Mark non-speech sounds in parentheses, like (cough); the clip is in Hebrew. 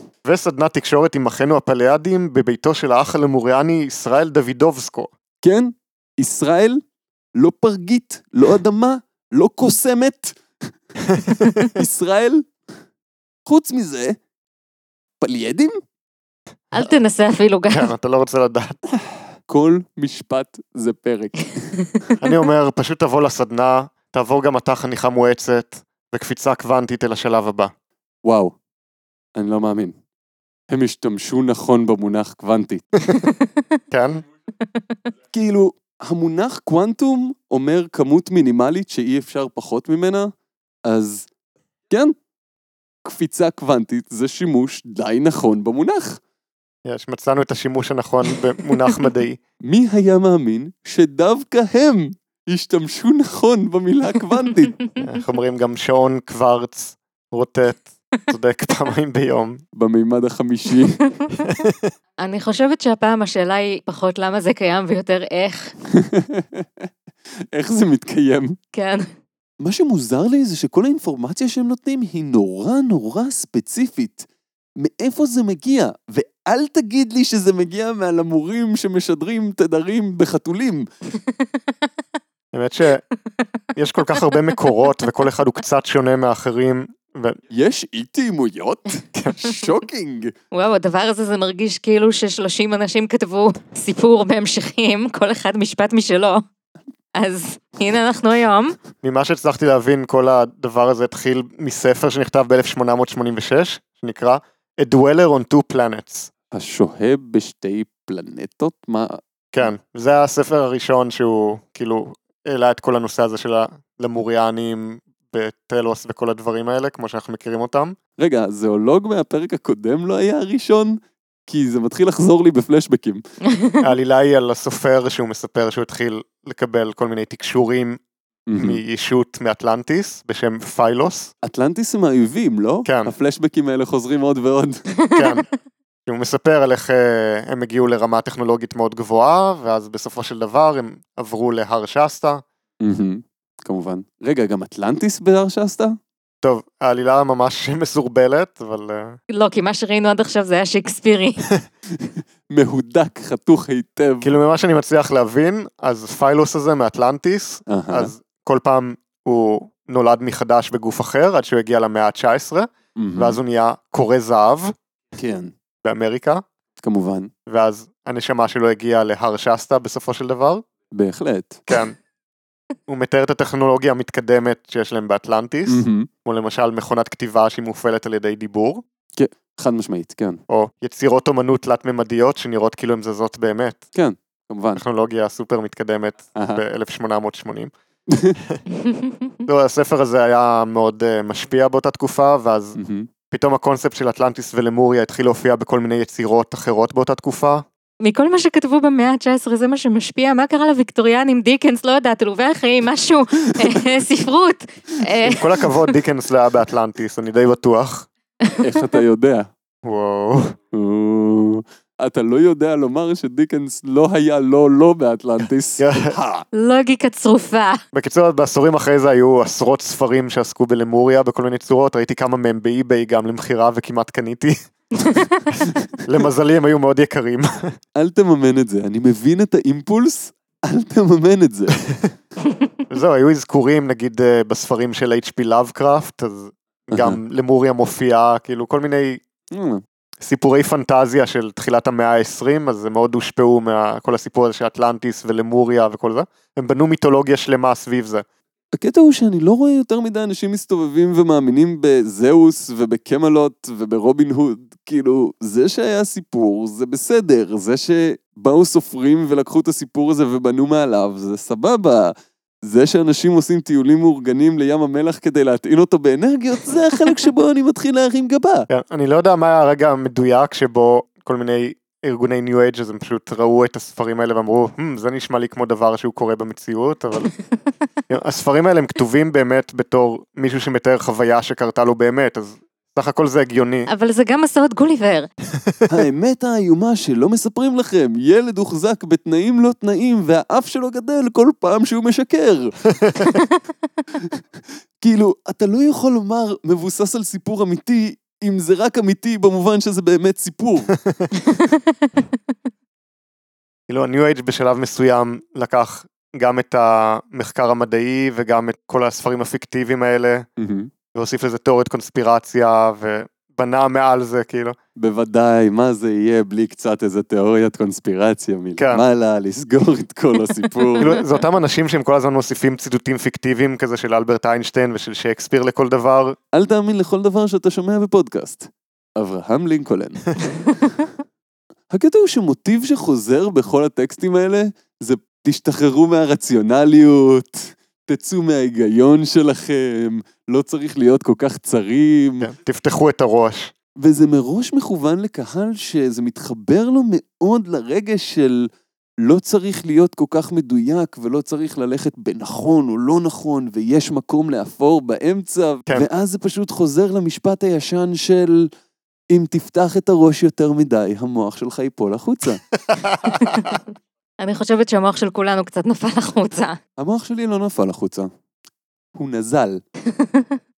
וסדנת תקשורת עם אחינו הפלאדים בביתו של האח הלמוריאני ישראל דוידובסקו. כן, ישראל לא פרגית, לא אדמה, לא קוסמת. (laughs) ישראל, חוץ מזה, פליידים? אל תנסה אפילו גם. כן, אתה לא רוצה לדעת. כל משפט זה פרק. אני אומר, פשוט תבוא לסדנה, תעבור גם אתה חניכה מואצת, וקפיצה קוונטית אל השלב הבא. וואו, אני לא מאמין. הם השתמשו נכון במונח קוונטי. כן? כאילו, המונח קוונטום אומר כמות מינימלית שאי אפשר פחות ממנה, אז כן, קפיצה קוונטית זה שימוש די נכון במונח. יש, מצאנו את השימוש הנכון במונח מדעי. מי היה מאמין שדווקא הם השתמשו נכון במילה קוונטית? (laughs) כן, איך אומרים, גם שעון קוורץ, רוטט, צודק פעמיים ביום. במימד החמישי. אני חושבת שהפעם השאלה היא פחות למה זה קיים ויותר איך. איך זה מתקיים? כן. מה שמוזר לי זה שכל האינפורמציה שהם נותנים היא נורא נורא ספציפית. מאיפה זה מגיע? ואל תגיד לי שזה מגיע מהלמורים שמשדרים תדרים בחתולים. האמת שיש כל כך הרבה מקורות וכל אחד הוא קצת שונה מאחרים. ו- יש אי תאימויות? שוקינג. וואו, הדבר הזה זה מרגיש כאילו ש-30 אנשים כתבו סיפור בהמשכים, כל אחד משפט משלו. אז הנה אנחנו היום. ממה שהצלחתי להבין כל הדבר הזה התחיל מספר שנכתב ב-1886 שנקרא A Dweller on Two Planets. השוהה בשתי פלנטות? מה? כן, זה הספר הראשון שהוא כאילו העלה את כל הנושא הזה של הלמוריאנים וטלוס וכל הדברים האלה כמו שאנחנו מכירים אותם. רגע, הזואולוג מהפרק הקודם לא היה הראשון? כי זה מתחיל לחזור לי בפלשבקים. העלילה היא על הסופר שהוא מספר שהוא התחיל לקבל כל מיני תקשורים מישות מאטלנטיס בשם פיילוס. אטלנטיס הם האויבים, לא? כן. הפלשבקים האלה חוזרים עוד ועוד. כן. (laughs) הוא מספר על איך אה, הם הגיעו לרמה טכנולוגית מאוד גבוהה, ואז בסופו של דבר הם עברו להר שסטה. כמובן. רגע, גם אטלנטיס בהר שסטה? טוב, העלילה ממש (laughs) מסורבלת, אבל אה, לא, כי מה שראינו עד עכשיו זה היה שייקספירי. (laughs) מהודק, חתוך היטב. כאילו ממה שאני מצליח להבין, אז פיילוס הזה מאטלנטיס, אהה, אז כל פעם הוא נולד מחדש בגוף אחר עד שהוא הגיע למאה ה-19, מהמם. ואז הוא נהיה קורא זהב כן, באמריקה, כמובן, ואז הנשמה שלו הגיעה להר שסטה בסופו של דבר. בהחלט. כן. הוא מתאר את הטכנולוגיה המתקדמת שיש להם באטלנטיס, מהמם. כמו למשל מכונת כתיבה שהיא מופעלת על ידי דיבור, חד משמעית, כן, או יצירות אומנות תלת-ממדיות שנראות כאילו הן זזות באמת, כמובן. טכנולוגיה סופר מתקדמת אהה. ב-1880. לא, הספר הזה היה מאוד אה, משפיע באותה תקופה, ואז מהמם. פתאום הקונספט של אטלנטיס ולמוריה התחיל להופיע בכל מיני יצירות אחרות באותה תקופה. מכל מה שכתבו במאה ה-19 זה מה שמשפיע, מה קרה לוויקטוריאנים, דיקנס, לא יודעת, עלובי החיים, משהו, אה, (laughs) ספרות. אה, עם כל הכבוד, דיקנס לא היה באטלנטיס, אני די בטוח. איך אתה יודע? וואו. או, אתה לא יודע לומר שדיקנס לא היה לא לא באטלנטיס. כן. אה, לוגיקה לא צרופה. בקיצור, בעשורים אחרי זה היו עשרות ספרים שעסקו בלמוריה בכל מיני צורות, ראיתי כמה מהם באי-ביי גם למכירה וכמעט קניתי. למזלי הם היו מאוד יקרים. אל תממן את זה, אני מבין את האימפולס, אל תממן את זה. (laughs) זהו, היו אזכורים נגיד אה, בספרים של H.P. Lovecraft, אז גם למוריה מופיעה, כאילו כל מיני אה, סיפורי פנטזיה של תחילת המאה ה-20, אז הם מאוד הושפעו מכל הסיפור הזה של אטלנטיס ולמוריה וכל זה. הם בנו מיתולוגיה שלמה סביב זה. הקטע הוא שאני לא רואה יותר מדי אנשים מסתובבים ומאמינים בזהוס ובקמלוט וברובין הוד. כאילו, זה שהיה סיפור זה בסדר, זה שבאו סופרים ולקחו את הסיפור הזה ובנו מעליו זה סבבה. זה שאנשים עושים טיולים מאורגנים לים המלח כדי להטעין אותו באנרגיות, זה החלק שבו אני מתחיל להרים גבה. כן, אני לא יודע מה היה הרגע המדויק שבו כל מיני ארגוני ניו אייג' אז הם פשוט ראו את הספרים האלה ואמרו, "הם, זה נשמע לי כמו דבר שהוא קורה במציאות, אבל... הספרים האלה הם כתובים באמת בתור מישהו שמתאר חוויה שקרתה לו באמת, אז סך הכל זה הגיוני. אבל זה גם מסעות גוליבר. האמת האיומה שלא מספרים לכם, ילד הוחזק בתנאים לא תנאים והאף שלו גדל כל פעם שהוא משקר. כאילו, אתה לא יכול לומר מבוסס על סיפור אמיתי, אם זה רק אמיתי במובן שזה באמת סיפור. כאילו הניו אייג' בשלב מסוים לקח גם את המחקר המדעי וגם את כל הספרים הפיקטיביים האלה, והוסיף לזה תיאוריית קונספירציה ובנה מעל זה כאילו. בוודאי, מה זה יהיה בלי קצת איזה תיאוריית קונספירציה מלמעלה, לסגור את כל הסיפור. כאילו זה אותם אנשים שהם כל הזמן מוסיפים ציטוטים פיקטיביים כזה של אלברט איינשטיין ושל שייקספיר לכל דבר. אל תאמין לכל דבר שאתה שומע בפודקאסט. אברהם לינקולן. הקטע הוא שמוטיב שחוזר בכל הטקסטים האלה, זה תשתחררו מהרציונליות, תצאו מההיגיון שלכם, לא צריך להיות כל כך צרים, כן, תפתחו את הראש. וזה מראש מכוון לקהל שזה מתחבר לו מאוד לרגש של לא צריך להיות כל כך מדויק ולא צריך ללכת בנכון או לא נכון ויש מקום לאפור באמצע, כן. ואז זה פשוט חוזר למשפט הישן של אם תפתח את הראש יותר מדי, המוח שלך ייפול החוצה. אני חושבת שהמוח של כולנו קצת נפל החוצה. (laughs) המוח שלי לא נפל החוצה. הוא נזל.